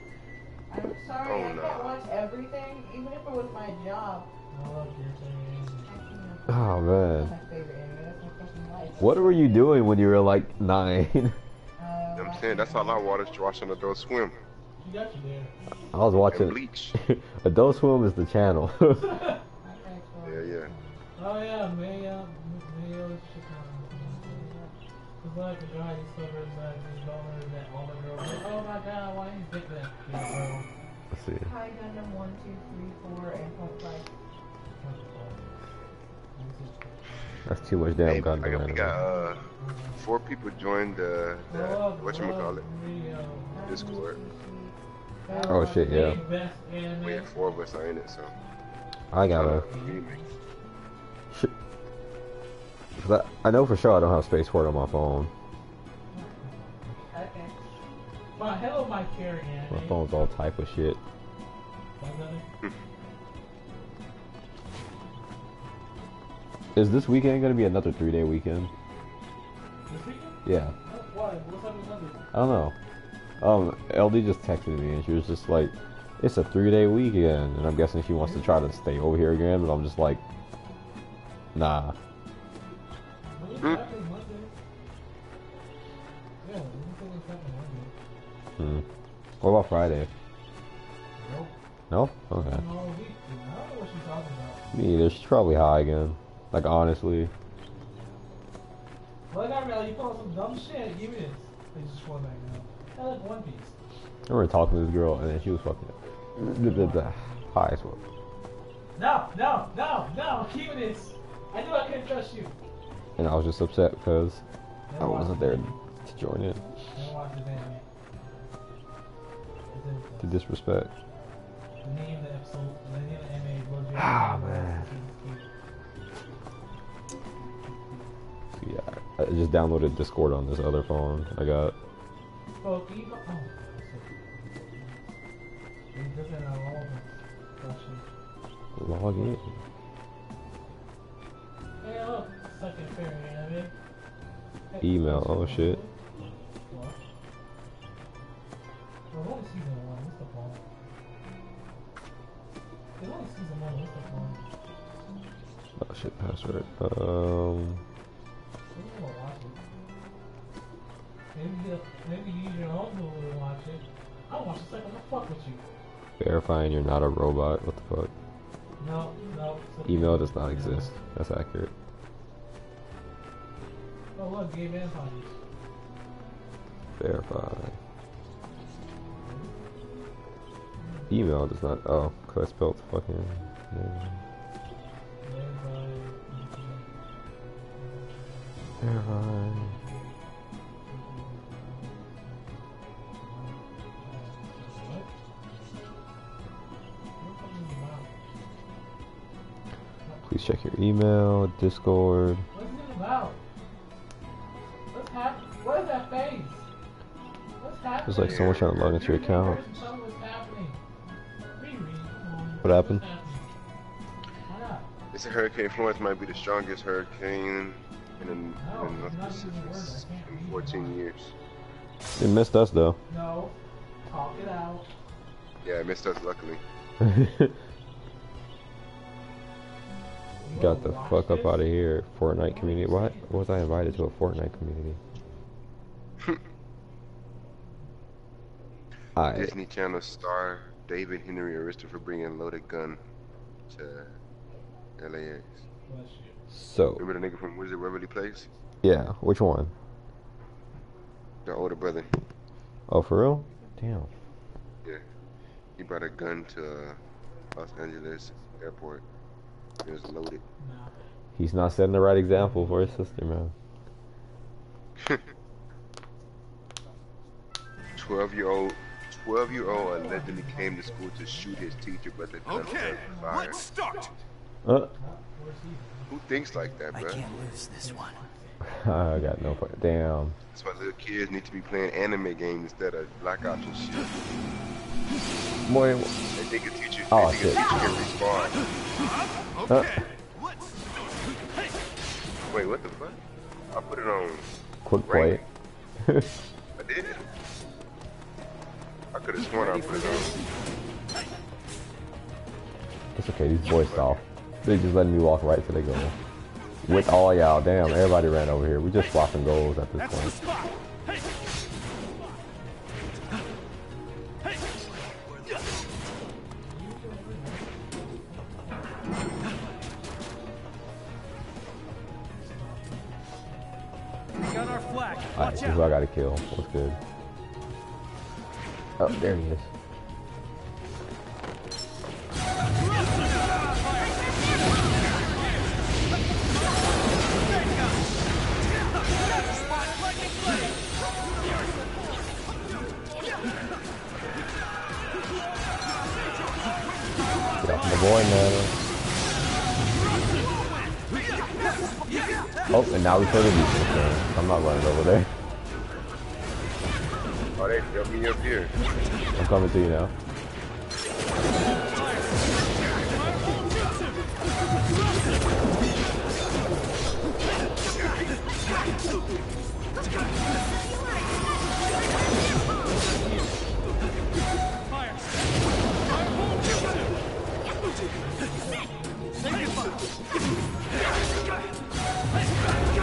I'm sorry, Oh, I no. can't watch everything, even if it was my job. I love your thing. Actually, no. Oh man. That's my favorite anime. That's my fucking life. What were you doing when you were like nine? saying? That's all I watch watching Adult Swim She got you there. I was and watching. Bleach. Adult Swim is the channel. Yeah, yeah. Oh yeah, Mayo, Mayo shit. It's like a guy discovers that his daughter that all the girls are, oh my god, why you pick that kid. Let's see. High Gundam 1, 2, 3, 4, and point 5. That's too much damn Hey, gun. I got, we got uh, four people joined the, the whatchamacallit, Discord. Oh shit, yeah. We had four of us are in it, so. I gotta. Remix. Shit. 'Cause I, I know for sure I don't have Space Force on my phone. Okay. My hello, my carry anime. My phone's all type of shit. Is this weekend gonna be another three day weekend? This weekend? Yeah. Why? What's up with Sunday? I don't know. Um, LD just texted me and she was just like, "It's a three day weekend," and I'm guessing she wants to try to stay over here again. But I'm just like, nah. Hmm. Saturday, Monday. Yeah, everything is happening Monday. Hmm. What about Friday? Nope. No. Okay. No, we, I don't know what she's talking about. Me either. She's probably high again. Like honestly. Well, I got real. You put on some dumb shit. Give me this. They just one right now. I like One Piece. I remember talking to this girl and then she was fucking high as well. No, no, no, no. Keep this. I knew I couldn't trust you. And I was just upset because I wasn't it. there to join in. Never watched the anime. To disrespect. The name I just downloaded Discord on this other phone I got. Oh, can you go? Oh, it doesn't allow me. Question. Log in. Hey, look, second fairy, you know what I Email, oh, shit. What? Well, only season one, what's the point? There's only season one, what's the point? Oh shit, password. Um, Don't wanna watch it. Maybe, maybe use your own Hulu to watch it. I'll watch the second I fuck with you. verifying you're not a robot. What the fuck? No, no. Email does not exist. That's accurate. Oh look, vampires. Verify. Email does not. Oh, cause I spelled fucking. Verify. Please check your email, Discord. What's it about? What's hap- What is that face? What's happening? There's like someone trying to log into your account. Tell me what's happening. Riri, come on. What happened? What's happening? Why not? It's a Hurricane Florence might be the strongest hurricane in, in, No, in North not Pacific using words. In 14 years. They missed us though. No. Talk it out. Yeah, I missed us luckily. Got the fuck up out of here. Fortnite community. What? Was I invited to a Fortnite community? I Disney Channel star David Henrie arrested for bringing a loaded gun to LAX. Bless you. so Remember the nigga from Wizard Waverly Place? yeah. Which one? The older brother. Oh, for real? Damn. Yeah. He brought a gun to uh, Los Angeles airport. It was loaded. He's not setting the right example for his sister, man. 12 year old 12 year old allegedly came to school to shoot his teacher, but the gun Okay, was fired. let's start. Uh, Where's he? Who thinks like that, bro? I bro? can't lose this one. I got no point. Damn. That's why little kids need to be playing anime games instead of Black Ops and shit. Boy, They think a teacher, Oh, they think shit. a teacher can respawn. Okay, let's. Wait, what the fuck? I put it on. quick play. I did. I could have sworn I put it on. it's okay. These boys soft. They just letting me walk right to the goal. With all y'all, damn, everybody ran over here. We just swapping goals at this point. spot. Hey. Hey. We got our flag. Alright, this is I gotta kill. What's good? Oh, there he is. Now we play the man. I'm not running over there. Oh, they got me up here. I'm coming to you now.